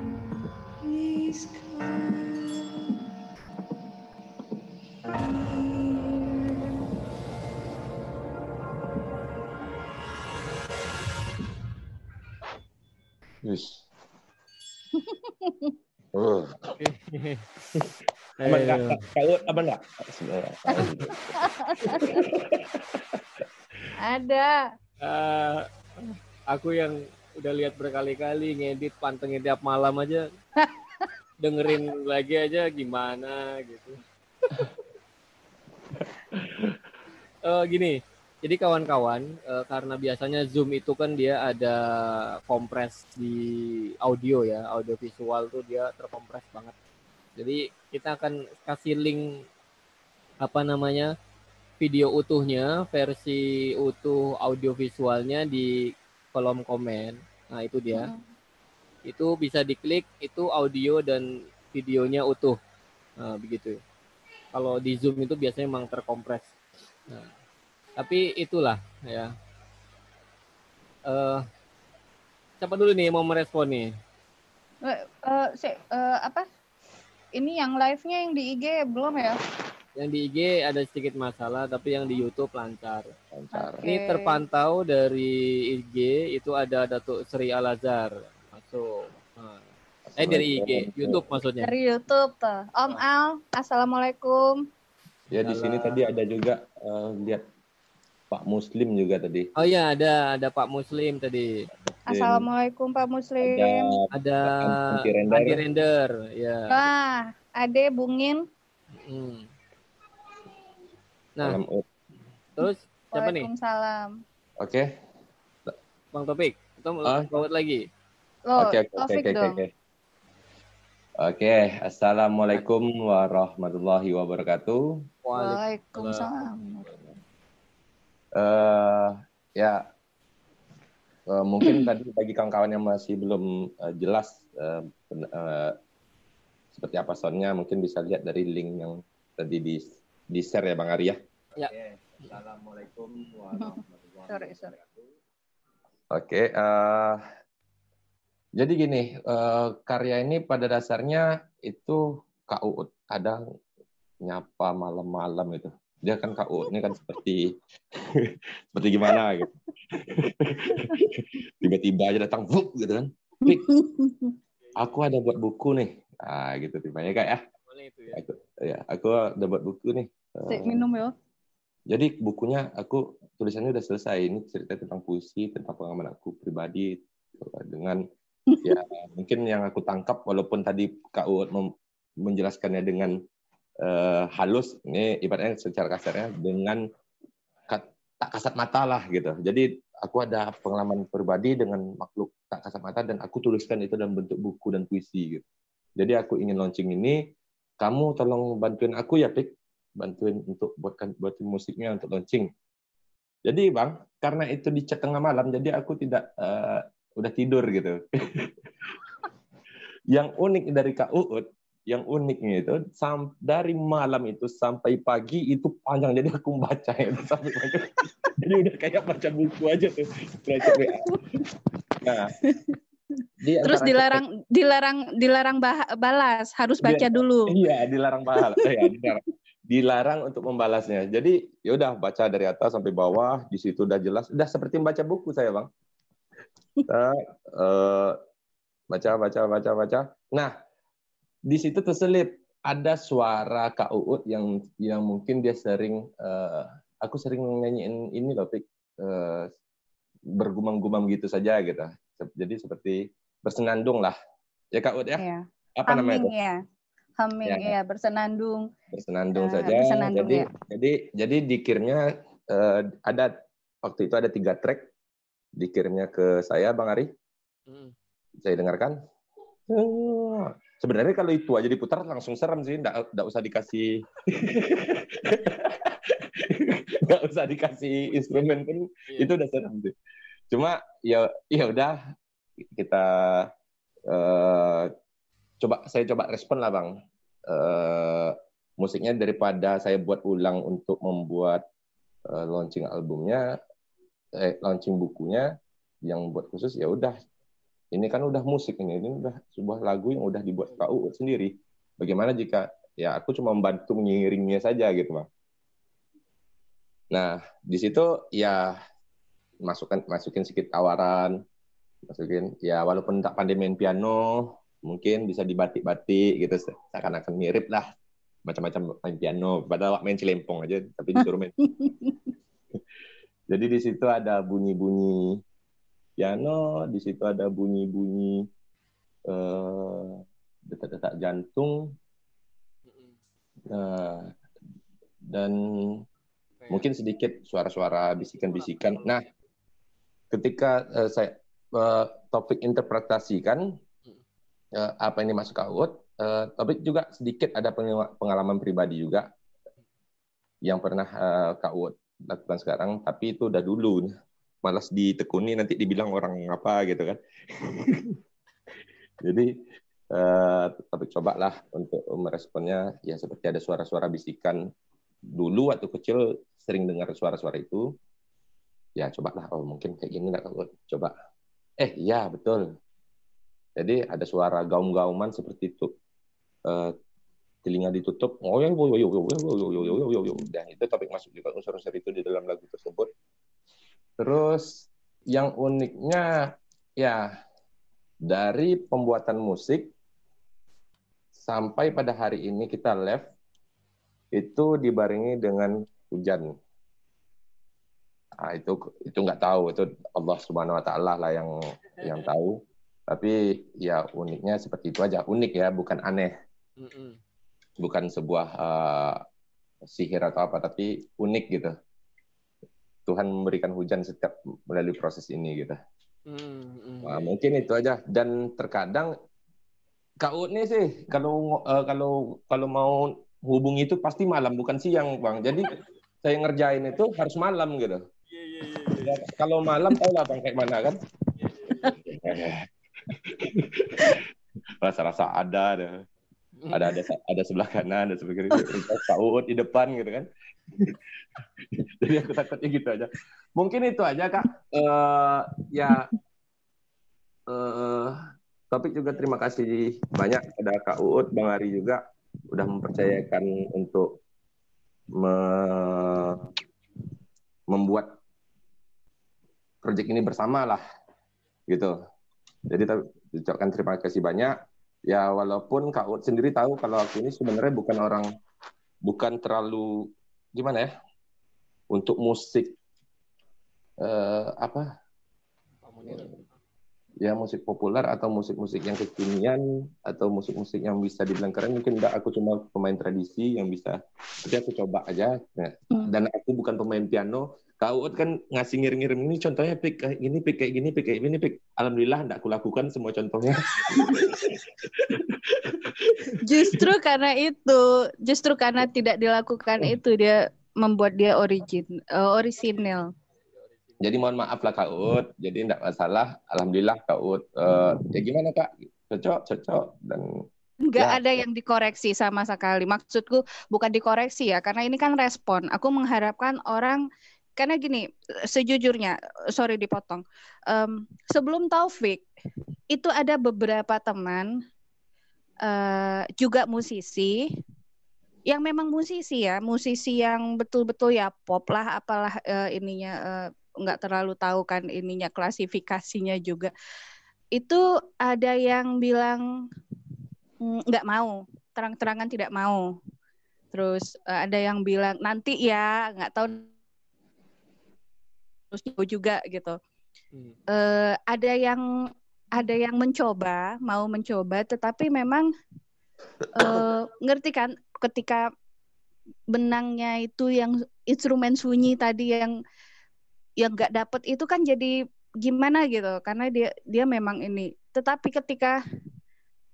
Aman nggak? Kau aman nggak? Ada. Eh, aku yang udah lihat berkali-kali ngedit pantengin tiap malam aja dengerin lagi aja gimana gitu. Eh gini, jadi kawan-kawan eh, karena biasanya Zoom itu kan dia ada kompres di audio ya, audio visual tuh dia terkompres banget. Jadi kita akan kasih link apa namanya video utuhnya, versi utuh audio visualnya di kolom komen. Nah itu dia. Hmm. Itu bisa diklik, itu audio dan videonya utuh. Nah begitu. Kalau di Zoom itu biasanya memang terkompres. Nah, tapi itulah ya. Eh, siapa dulu nih yang mau merespon nih? Eh, eh, se- eh, apa? Ini yang live-nya yang di IG belum ya? Yang di IG ada sedikit masalah, tapi yang di YouTube lancar. Lancar. Oke. Ini terpantau dari IG itu ada Datuk Sri Al-Azhar masuk. Nah, eh dari IG, YouTube maksudnya. Dari YouTube tuh. Om Al, Assalamualaikum. Ya di sini tadi ada juga eh, lihat Pak Muslim juga tadi. Oh iya ada ada Pak Muslim tadi. Assalamualaikum Pak Ada Muslim. Ada Anti render. Adi Render, ya. Wah, Ade Bungin. Hmm. Nah, Salam terus siapa nih? Waalaikumsalam. Oke. Bang Topik. Kita mau Ah. forward lagi. Oke oke oke oke. Oke, assalamualaikum warahmatullahi wabarakatuh. Waalaikumsalam. Eh ya eh, mungkin tadi bagi kawan-kawan yang masih belum eh, jelas eh, ben- eh, seperti apa soundnya mungkin bisa lihat dari link yang tadi di di share ya Bang Arya. Ya. Assalamualaikum warahmatullahi sorry. Oke, eh, jadi gini, eh, karya ini pada dasarnya itu Kak Uut kadang nyapa malam-malam itu. Dia kan Uut ini kan seperti seperti gimana gitu. Tiba-tiba aja datang, vup gitu kan. Pik, aku ada buat buku nih. Ah gitu tipenya Kak ya. Boleh itu ya. Aku, ya, aku ada buat buku nih. Eh, Sik, minum ya. jadi bukunya aku tulisannya udah selesai. Ini cerita tentang puisi, tentang pengalaman aku pribadi dengan ya mungkin yang aku tangkap walaupun tadi Kak Uut mem- menjelaskannya dengan eh, halus, ini ibaratnya secara kasarnya dengan kat- tak kasat mata lah gitu. Jadi aku ada pengalaman pribadi dengan makhluk tak kasat mata dan aku tuliskan itu dalam bentuk buku dan puisi gitu. Jadi aku ingin launching ini, kamu tolong bantuin aku ya Pik, bantuin untuk buatkan buatin musiknya untuk launching. Jadi bang, karena itu di tengah malam, jadi aku tidak eh, udah tidur gitu. yang unik dari Kak Uut, yang uniknya itu dari malam itu sampai pagi itu panjang, jadi aku baca itu sampai pagi. jadi udah kayak baca buku aja tuh. Baca WA. Nah, di Terus dilarang dilarang dilarang bah- balas, harus baca Iya. dulu. Iya, dilarang balas. ya, dilarang. dilarang untuk membalasnya. Jadi ya udah baca dari atas sampai bawah, di situ udah jelas, udah seperti membaca buku saya, Bang. Kita, eh, baca baca baca baca. Nah, di situ terselip ada suara Kak Uut yang yang mungkin dia sering eh, aku sering nyanyiin ini loh, Pik. Eh, bergumam-gumam gitu saja gitu. Jadi seperti bersenandung lah. Ya Kak Uut ya. Iya. Apa namanya? Humming ya. Humming Ya. ya, bersenandung. bersenandung Eh, saja. bersenandung, jadi, ya. jadi jadi dikirimnya eh, ada waktu itu ada tiga track dikirimnya ke saya, Bang Ari. Hmm. Saya dengarkan. Sebenarnya kalau itu aja diputar langsung serem sih, nggak nggak usah dikasih nggak usah dikasih instrumen pun Iya. itu udah serem sih. Cuma ya ya udah kita eh, coba saya coba respon lah bang. Eh, musiknya daripada saya buat ulang untuk membuat eh, launching albumnya, eh, launching bukunya yang buat khusus ya udah. Ini kan udah musik ini, ini udah sebuah lagu yang udah dibuat KU sendiri. Bagaimana jika ya aku cuma membantu mengiringnya saja gitu bang. Nah di situ ya masukkan masukin sedikit tawaran masukin ya walaupun tak pandai main piano mungkin bisa dibatik-batik gitu seakan-akan mirip lah macam-macam main piano padahal main cilempong aja tapi disuruh main jadi di situ ada bunyi-bunyi piano di situ ada bunyi-bunyi uh, detak-detak jantung. Uh, dan mungkin sedikit suara-suara bisikan-bisikan. Nah ketika uh, saya uh, topik interpretasi kan uh, apa ini masuk out uh, tapi juga sedikit ada pengalaman pribadi juga yang pernah uh, Kak lakukan sekarang tapi itu udah dulu malas ditekuni nanti dibilang orang apa gitu kan jadi uh, tapi cobalah untuk meresponnya ya seperti ada suara-suara bisikan dulu waktu kecil sering dengar suara-suara itu ya cobalah oh mungkin kayak gini nggak coba eh iya betul jadi ada suara gaum-gauman seperti itu. Uh, telinga ditutup, oh ya, yo yo yo yo yo yo yo yo yo dan itu topik masuk juga unsur-unsur itu di dalam lagu tersebut. Terus yang uniknya ya dari pembuatan musik sampai pada hari ini kita live itu dibarengi dengan hujan. Nah, itu itu nggak tahu itu Allah Subhanahu Wa Taala lah yang yang tahu. Tapi ya uniknya seperti itu aja. Unik ya, bukan aneh. Bukan sebuah uh, sihir atau apa, tapi unik gitu. Tuhan memberikan hujan setiap melalui proses ini gitu. Mm-hmm. Nah, mungkin itu aja. Dan terkadang kau ini sih kalau uh, kalau kalau mau hubungi itu pasti malam bukan siang bang. Jadi saya ngerjain itu harus malam gitu. Yeah, yeah, yeah, yeah. Kalau malam tahu lah bang kayak mana kan. Yeah. rasa-rasa ada ada ada ada ada sebelah kanan ada sebelah kiri tahu di depan gitu kan jadi aku takutnya gitu aja. Mungkin itu aja kak. Uh, ya uh, topik juga terima kasih banyak. Pada kak Uut bang Ari juga udah mempercayakan untuk me membuat proyek ini bersama lah gitu. Jadi ucapkan terima kasih banyak. Ya walaupun Kak Ut sendiri tahu kalau aku ini sebenarnya bukan orang bukan terlalu gimana ya? Untuk musik uh, apa ya musik populer atau musik-musik yang kekinian atau musik-musik yang bisa dibilang keren mungkin enggak aku cuma pemain tradisi yang bisa tapi aku coba aja nah, hmm. dan aku bukan pemain piano Kau kan ngasih ngirim-ngirim ini contohnya pik kayak gini pik kayak gini pik kayak gini pik. Alhamdulillah tidak kulakukan semua contohnya. justru karena itu, justru karena tidak dilakukan itu dia membuat dia origin uh, orisinil. Jadi mohon maaf lah Kak Ut, jadi tidak masalah. Alhamdulillah Kak Ut. Uh, ya gimana Kak? Cocok, cocok dan Enggak ya. ada yang dikoreksi sama sekali. Maksudku bukan dikoreksi ya, karena ini kan respon. Aku mengharapkan orang karena gini sejujurnya sorry dipotong um, sebelum Taufik itu ada beberapa teman uh, juga musisi yang memang musisi ya musisi yang betul-betul ya pop lah apalah uh, ininya uh, nggak terlalu tahu kan ininya klasifikasinya juga itu ada yang bilang mm, nggak mau terang-terangan tidak mau terus uh, ada yang bilang nanti ya nggak tahu terus juga gitu. Hmm. Uh, ada yang ada yang mencoba, mau mencoba, tetapi memang uh, ngerti kan ketika benangnya itu yang instrumen sunyi tadi yang yang nggak dapet itu kan jadi gimana gitu. Karena dia dia memang ini. Tetapi ketika